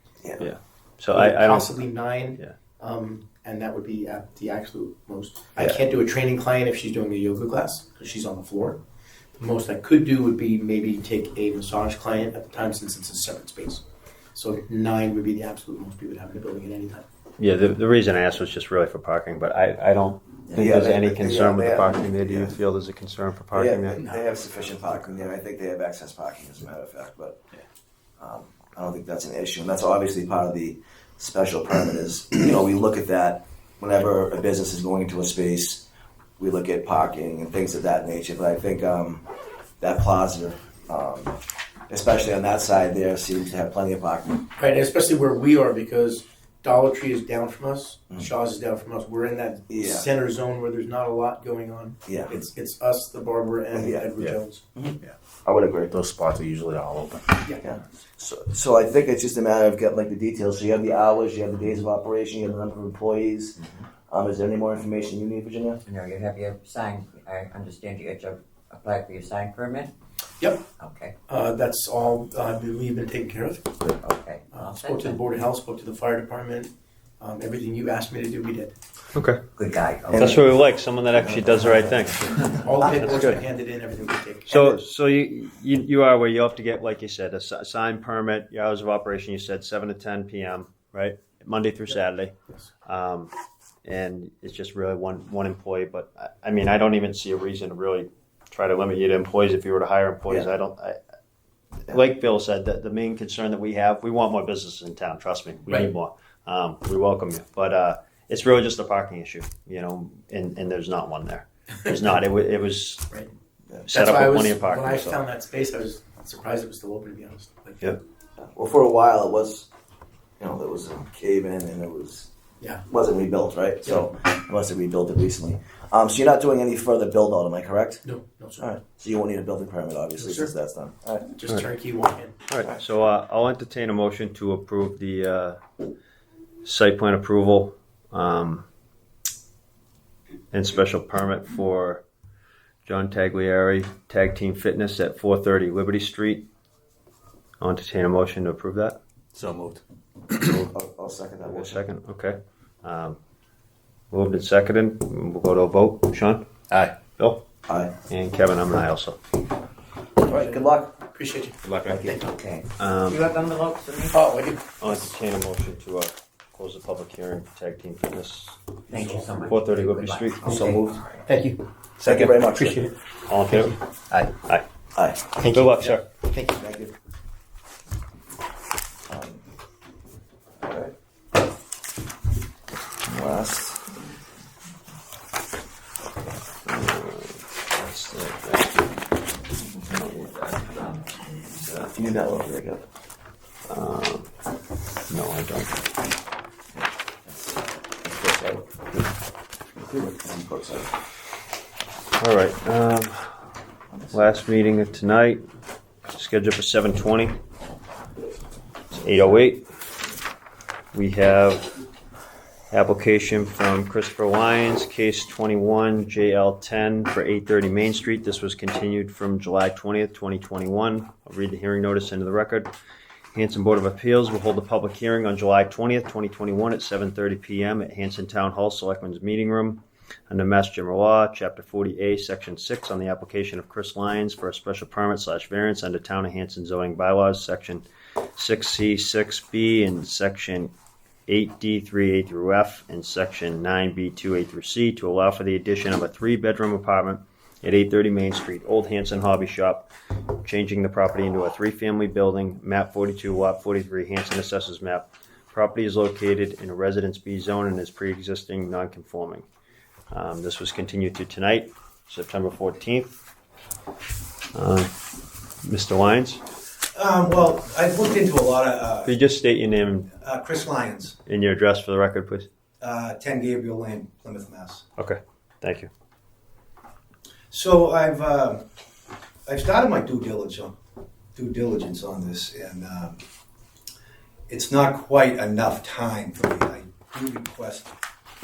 Yeah. so I, I don't. possibly nine. Yeah. Um, and that would be at the absolute most. I Yeah. can't do a training client if she's doing a yoga class because she's on the floor. The most I could do would be maybe take a massage client at the time since it's a separate space. So nine would be the absolute most we would have in the building at any time. Yeah, the, the reason I asked was just really for parking, but I, I don't think Yeah, there's they- any they- concern yeah, with the they- parking there. Do you yeah. feel there's a concern for Yeah, parking they, there? they have sufficient parking there. I think they have access parking, as a matter of fact, but um, I don't think that's an issue. And that's obviously part of the special permit is, you know, we look at that whenever a business is going into a space, we look at parking and things of that nature. But I think um, that plaza, um, especially on that side there, seems to have plenty of parking. Right, and especially where we are because Dollar Tree is down from us, Mm. Shaw's is down from us. We're in that Yeah. center zone where there's not a lot going on. Yeah, It's it's us, the barber, and Yeah. Edward Yeah. Jones. I would agree. Those spots are usually all open. So, so I think it's just a matter of getting like the details. So you have the hours, you have the days of operation, you have the number of employees. Um, is there any more information you need, Virginia? No, you have your sign, I understand you had to apply for your sign permit? Yep. Okay, Uh, that's all uh, we've been taking care of. okay. Uh, All spoke set to the then. board of health, spoke to the fire department. Um, everything you asked me to do, we did. Okay. Good guy. okay. That's what we like, someone that actually does the right thing. All the paperwork good. was handed in, everything we did. So, so you, you you are where you have to get, like you said, a si- sign permit. Your hours of operation, you said seven to ten p.m. Right, Monday through Saturday, Yes. um, and it's just really one one employee. But I, I mean, I don't even see a reason to really try to limit you to employees if you were to hire employees. I don't. I, like Bill said, that the main concern that we have, we want more businesses in town. Trust me, we Right. need more. Um, we welcome you, but uh, it's really just a parking issue, you know. And, and there's not one there. There's not. It, wa it was Right. set That's up why I with was- plenty of parking. When I so. found that space, I was surprised it was still open, to be honest. Like, Yeah. Well, for a while it was, you know, there was a cave in and it was Yeah. wasn't rebuilt, right? So unless they rebuilt it recently, um, so you're not doing any further build out, am I correct? No, no, sir. All right. So you won't need a building permit, obviously, Sure. since that's done. All right. Just turnkey walk in. All right, so uh, I'll entertain a motion to approve the uh, site plan approval um, and special permit for John Tagliari Tag Team Fitness at 430 Liberty Street. I'll entertain a motion to approve that. So moved. I'll, I'll second that Wait a motion. second, okay. Um, Moved and seconded, we'll go to a vote. Sean? Aye. Bill? All right. And Kevin, I'm an aye also. All right. Good luck. Appreciate you. Good luck, man. Thank you. Okay. Um, You have envelopes for me? Oh, I did. I'll entertain a motion to uh, close the public hearing for Tag Team Fitness Thank you so much. 430 Liberty Goodbye. Street. Okay. So moved. Thank you. Thank you very much. Appreciate it. All in favor? Aye. Aye. All right. Good luck, sir. Thank you. Thank you. Um, all right. Last. You need that one very good. Um, No, I don't. All right. Um, last meeting of tonight, scheduled for 7:20. It's 8:08. We have application from Christopher Lyons, case 21 JL10 for 830 Main Street. This was continued from July 20th, 2021. I'll read the hearing notice into the record. Hanson Board of Appeals will hold a public hearing on July 20th, 2021 at 7:30 PM at Hanson Town Hall Selectmen's Meeting Room under Mass General Law, Chapter 40A, Section 6, on the application of Chris Lyons for a special permit slash variance under Town of Hanson zoning bylaws, Section 6C, 6B, and Section 8D, 3A through F, and Section 9B, 2A through C, to allow for the addition of a three-bedroom apartment at 830 Main Street, Old Hanson Hobby Shop, changing the property into a three-family building, map 42, lot 43, Hanson Assessors Map. Property is located in a Residence B zone and is pre-existing non-conforming. Um, this was continued to tonight, September 14th. Um, Mr. Lyons, Um, well, I've looked into a lot of, could you just state your name uh, uh, Chris Lyons, and your address for the record, please? uh, ten Gabriel Lane, Plymouth, Mass. Okay, thank you. So I've, uh, I've started my due diligence, due diligence on this and, um, it's not quite enough time for me. I do request